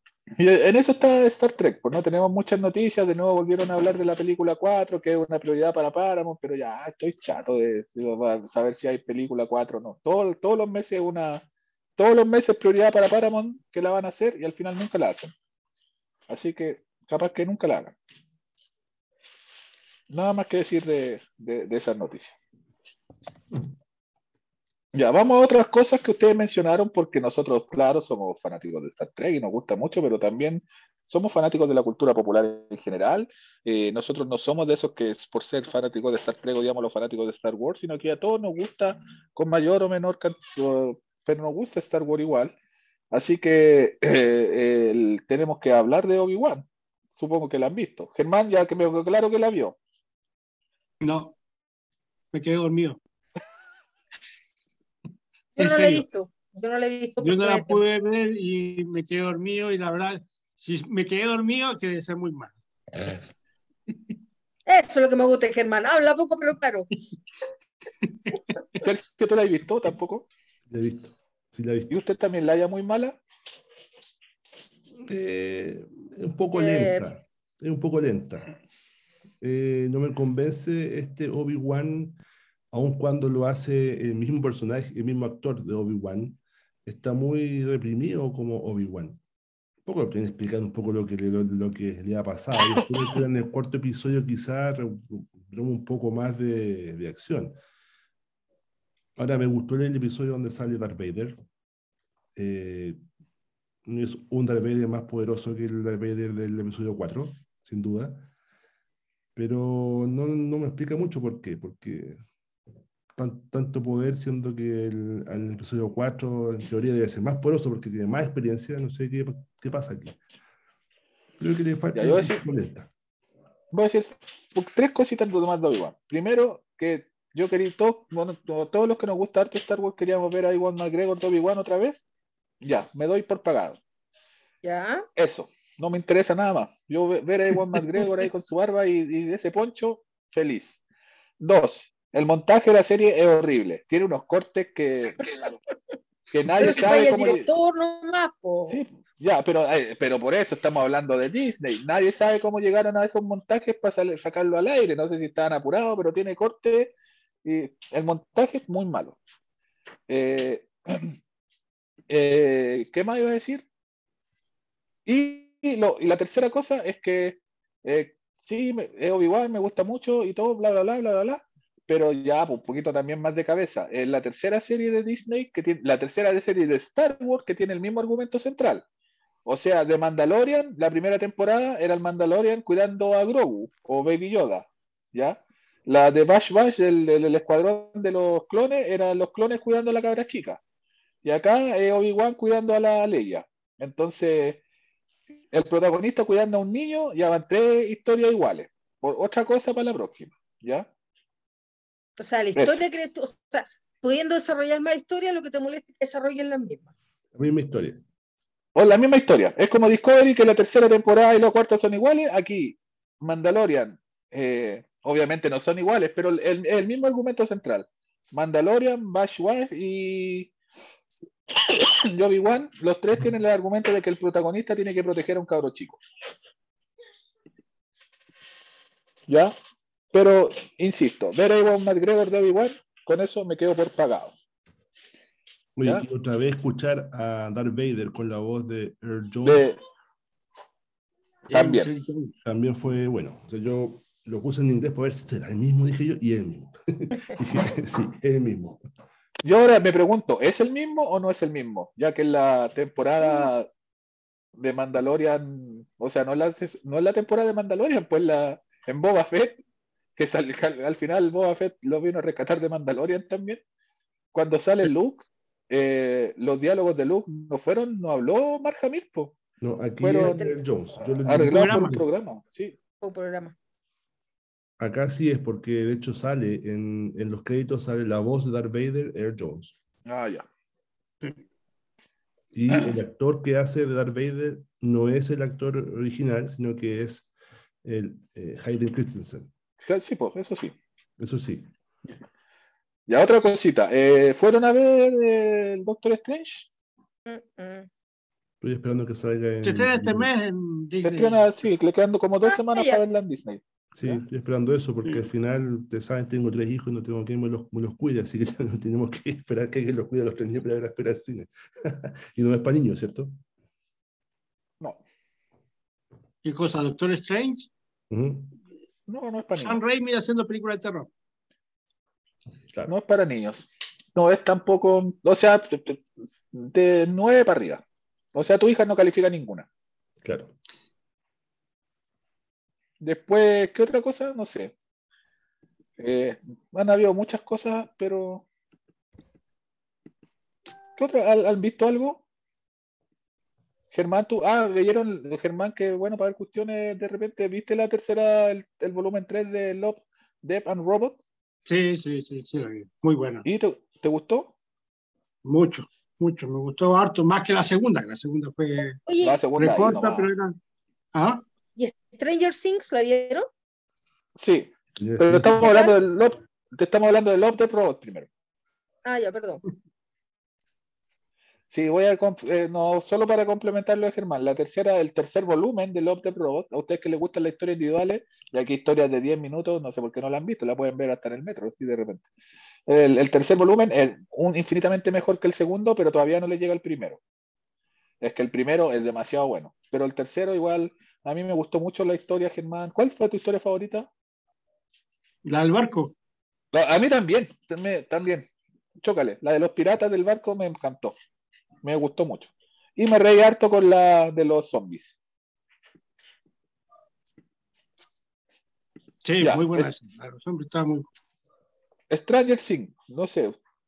en eso está Star Trek, pues no tenemos muchas noticias, de nuevo volvieron a hablar de la película 4, que es una prioridad para Paramount, pero ya estoy chato de saber si hay película 4 o no. todos los meses una, todos los meses prioridad para Paramount que la van a hacer y al final nunca la hacen. Así que capaz que nunca la hagan. Nada más que decir de, de, esas noticias. Ya, vamos a otras cosas que ustedes mencionaron, porque nosotros, claro, somos fanáticos de Star Trek y nos gusta mucho, pero también somos fanáticos de la cultura popular en general. Eh, nosotros no somos de esos que por ser fanáticos de Star Trek odiamos a los fanáticos de Star Wars, sino que a todos nos gusta con mayor o menor cantidad pero nos gusta Star Wars igual. Así que eh, tenemos que hablar de Obi-Wan. Supongo que la han visto. Germán, ya que me quedó claro que la vio. No, me quedé dormido. Yo no la he visto. Yo no la he visto. Yo no la pude ver y me quedé dormido y la verdad, si me quedé dormido, que debe ser muy mal. Eso es lo que me gusta, Germán. Habla poco, pero claro. ¿Que tú la has visto tampoco? La he visto. ¿Y usted también la haya muy mala? Eh, un poco lenta. Es un poco lenta. Eh, no me convence este Obi-Wan, aun cuando lo hace el mismo personaje, el mismo actor de Obi-Wan, está muy reprimido como Obi-Wan. Un poco explicando un poco lo que le, lo, que le ha pasado. En el cuarto episodio quizás un poco más de, de acción. Ahora, me gustó el episodio donde sale Darth Vader. Eh, es un Darth Vader más poderoso que el Darth Vader del episodio 4, sin duda. Pero no, no me explica mucho por qué. Porque tanto poder, siendo que el, el, episodio 4 en teoría debe ser más poderoso porque tiene más experiencia. No sé qué, qué pasa aquí. Creo que le falta. Ya, voy, a decir, voy a decir tres cositas más de igual. Primero, que yo quería, todos, bueno, todos los que nos gusta arte Star Wars queríamos ver a Iwan McGregor, Toby Wan otra vez. Ya, me doy por pagado. ¿Ya? Eso, no me interesa nada más. Yo ver a Iwan McGregor ahí con su barba y, ese poncho, feliz. Dos, el montaje de la serie es horrible. Tiene unos cortes que, que nadie sabe cómo. Sí, ya, pero, eh, pero por eso estamos hablando de Disney. Nadie sabe cómo llegaron a esos montajes para sacarlo al aire. No sé si estaban apurados, pero tiene cortes y el montaje es muy malo. Eh, eh, ¿Qué más iba a decir? Y, la tercera cosa es que eh, sí, Obi-Wan me gusta mucho y todo, bla, bla, bla, bla, bla, pero ya pues, un poquito también más de cabeza. Es la tercera serie de Disney, que tiene, la tercera serie de Star Wars que tiene el mismo argumento central. O sea, de Mandalorian, la primera temporada era el Mandalorian cuidando a Grogu o Baby Yoda, ¿ya? La de Bash Bash, del, escuadrón de los clones, eran los clones cuidando a la cabra chica. Y acá es Obi-Wan cuidando a la Leia. Entonces, el protagonista cuidando a un niño, ya van tres historias iguales. Por otra cosa para la próxima, ¿ya? O sea, la historia que tú, o sea, pudiendo desarrollar más historia, lo que te molesta es que desarrollen la misma. La misma historia. O la misma historia. Es como Discovery, que la tercera temporada y la cuarta son iguales. Aquí, Mandalorian, eh, Obviamente no son iguales, pero el, el mismo argumento central. Mandalorian, Bash Wife y Joby One, los tres tienen el argumento de que el protagonista tiene que proteger a un cabro chico. ¿Ya? Pero, insisto, ver a Iwan McGregor de Obi-Wan, con eso me quedo por pagado. y otra vez escuchar a Darth Vader con la voz de Earl Jones. También. También fue bueno. O sea, yo lo puse en inglés para ver si será el mismo, dije yo, y el mismo. sí, es el mismo. Yo ahora me pregunto, ¿es el mismo o no es el mismo? Ya que en la temporada de Mandalorian, o sea, no es la, no es la temporada de Mandalorian, pues la en Boba Fett, que al final Boba Fett lo vino a rescatar de Mandalorian también. Cuando sale Luke, eh, los diálogos de Luke no fueron, no habló Mark Hamill, No, aquí fueron Jones. Arreglados por un programa, sí. Un programa. Acá sí es porque de hecho sale en, en, los créditos sale la voz de Darth Vader, Air Jones. Ah, ya. Y el actor que hace de Darth Vader no es el actor original, sino que es el eh, Hayden Christensen. Sí, pues, eso sí. Eso sí. Ya otra cosita. Eh, ¿Fueron a ver el Doctor Strange? Estoy esperando que salga en. Se estrena este mes en Disney. sí, le quedando como dos ah, semanas para verla en Disney. Sí, estoy esperando eso porque al final, te saben, tengo tres hijos y no tengo quien me los, me los cuide, así que tenemos que esperar que alguien los cuide a los tres niños para ver a esperar el cine. y no es para niños, ¿cierto? No. ¿Qué cosa? ¿Doctor Strange? No, no es para niños. Sam Raimi haciendo películas de terror. No es para niños. No es tampoco, o sea, de nueve para arriba. O sea, tu hija no califica ninguna. Claro. Después, ¿qué otra cosa? No sé. Eh, han habido muchas cosas, pero. ¿Qué otra? ¿Han, visto algo? Germán, tú. Ah, leyeron, Germán, que bueno, para ver cuestiones, de repente, ¿viste la tercera, el, volumen 3 de Love, Death and Robot? Sí, sí, sí, sí, muy buena. ¿Y te, gustó? Mucho, mucho. Me gustó harto, más que la segunda, que la segunda fue. Oye, la segunda pero era. ¿Ah? ¿Y Stranger Things la vieron? Sí, pero estamos hablando del Love, estamos hablando del Love Death Robot primero. Ah, ya, perdón. Sí, voy a eh, no solo para complementar lo de Germán, la tercera, el tercer volumen de Love the Robot, a ustedes que les gustan las historias individuales, y aquí historias de 10 minutos, no sé por qué no la han visto, la pueden ver hasta en el metro, así de repente. El, tercer volumen es un, infinitamente mejor que el segundo, pero todavía no le llega el primero. Es que el primero es demasiado bueno, pero el tercero igual, a mí me gustó mucho la historia, Germán. ¿Cuál fue tu historia favorita? La del barco. a mí también, también. Chócale, la de los piratas del barco me encantó. Me gustó mucho. Y me reí harto con la de los zombies. Sí, muy buena. los zombies muy... Stranger Things, no sé.